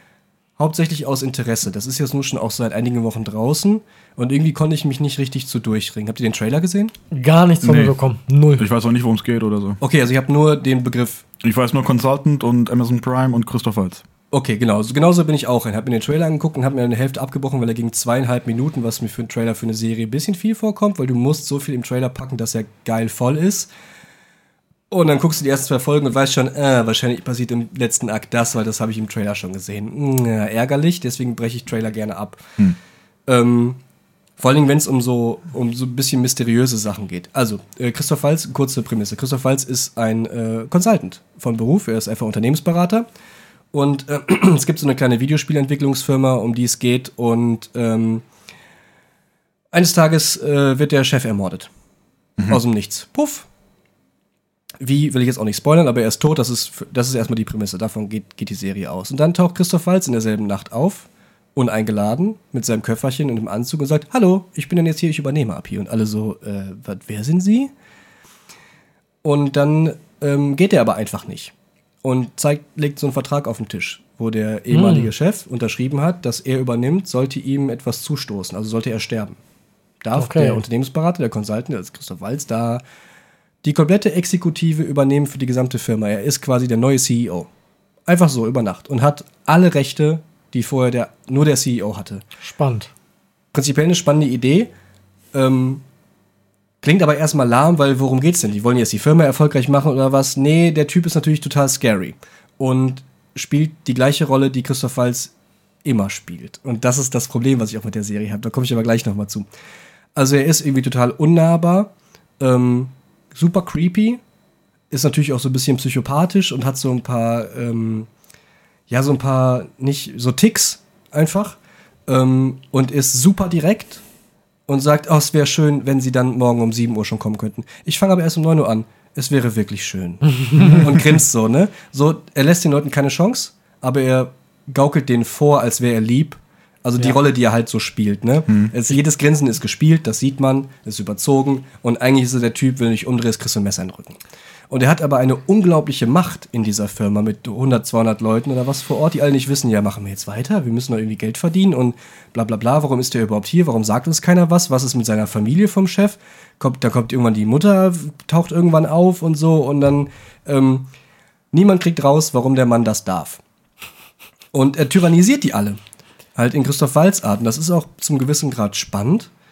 Hauptsächlich aus Interesse. Das ist jetzt nur schon auch seit einigen Wochen draußen. Und irgendwie konnte ich mich nicht richtig zu durchringen. Habt ihr den Trailer gesehen? gar nichts von Nee. mir bekommen. Null. Ich weiß auch nicht, worum es geht oder so. Okay, also ich habe nur den Begriff Ich weiß nur Consultant und Amazon Prime und Christoph Waltz. Okay, genau. So- Genauso bin ich auch. Ich habe mir den Trailer angeguckt und habe mir eine Hälfte abgebrochen, weil er ging zweieinhalb Minuten, was mir für einen Trailer für eine Serie ein bisschen viel vorkommt, weil du musst so viel im Trailer packen, dass er geil voll ist. Und dann guckst du die ersten zwei Folgen und weißt schon, äh, wahrscheinlich passiert im letzten Akt das, weil das habe ich im Trailer schon gesehen. Hm, ja, ärgerlich, deswegen breche ich Trailer gerne ab. Ähm, vor allen Dingen, wenn es um so, um so ein bisschen mysteriöse Sachen geht. Also, äh, Christoph Walz, kurze Prämisse. Christoph Walz ist ein äh, Consultant von Beruf, er ist einfach Unternehmensberater. Und äh, es gibt so eine kleine Videospielentwicklungsfirma, um die es geht. Und ähm, eines Tages äh, wird der Chef ermordet. Aus dem Nichts. Puff. Wie will ich jetzt auch nicht spoilern, aber er ist tot. Das ist, f- das ist erstmal die Prämisse. Davon geht, geht die Serie aus. Und dann taucht Christoph Walz in derselben Nacht auf, uneingeladen, mit seinem Köfferchen und einem Anzug und sagt: Hallo, ich bin dann jetzt hier, ich übernehme ab hier. Und alle so: äh, wat- Wer sind Sie? Und dann ähm, geht er aber einfach nicht. Und zeigt, legt so einen Vertrag auf den Tisch, wo der ehemalige Chef unterschrieben hat, dass er übernimmt, sollte ihm etwas zustoßen, also sollte er sterben. Darf Okay. der Unternehmensberater, der Consultant, das ist Christoph Walz, da die komplette Exekutive übernehmen E für die gesamte Firma. Er ist quasi der neue CEO. Einfach so über Nacht und hat alle Rechte, die vorher der, nur der CEO hatte. Spannend. Prinzipiell eine spannende Idee. Ähm, klingt aber erstmal lahm, weil worum geht's denn? Die wollen jetzt die Firma erfolgreich machen oder was? Nee, der Typ ist natürlich total scary und spielt die gleiche Rolle, die Christoph Walz immer spielt. Und das ist das Problem, was ich auch mit der Serie habe. Da komme ich aber gleich nochmal zu. Also er ist irgendwie total unnahbar, ähm, super creepy, ist natürlich auch so ein bisschen psychopathisch und hat so ein paar, ähm, ja, so ein paar, nicht, so Ticks einfach. Ähm, und ist super direkt und sagt, oh, es wäre schön, wenn sie dann morgen um 7 Uhr schon kommen könnten. Ich fange aber erst um 9 Uhr an. Es wäre wirklich schön. und grinst so, ne? So, er lässt den Leuten keine Chance, aber er gaukelt denen vor, als wäre er lieb. Also die Ja. Rolle, die er halt so spielt, ne? Es, jedes Grinsen ist gespielt, das sieht man, ist überzogen und eigentlich ist er der Typ, wenn du dich umdrehst, kriegst du ein Messer in den Rücken. Und er hat aber eine unglaubliche Macht in dieser Firma mit 100, 200 Leuten oder was vor Ort, die alle nicht wissen, ja, machen wir jetzt weiter, wir müssen doch irgendwie Geld verdienen und bla bla bla, warum ist der überhaupt hier, warum sagt uns keiner was, was ist mit seiner Familie vom Chef, kommt, da kommt irgendwann die Mutter, taucht irgendwann auf und so und dann, ähm, niemand kriegt raus, warum der Mann das darf. Und er tyrannisiert die alle. Halt in Christoph Walz Art. Und das ist auch zum gewissen Grad spannend,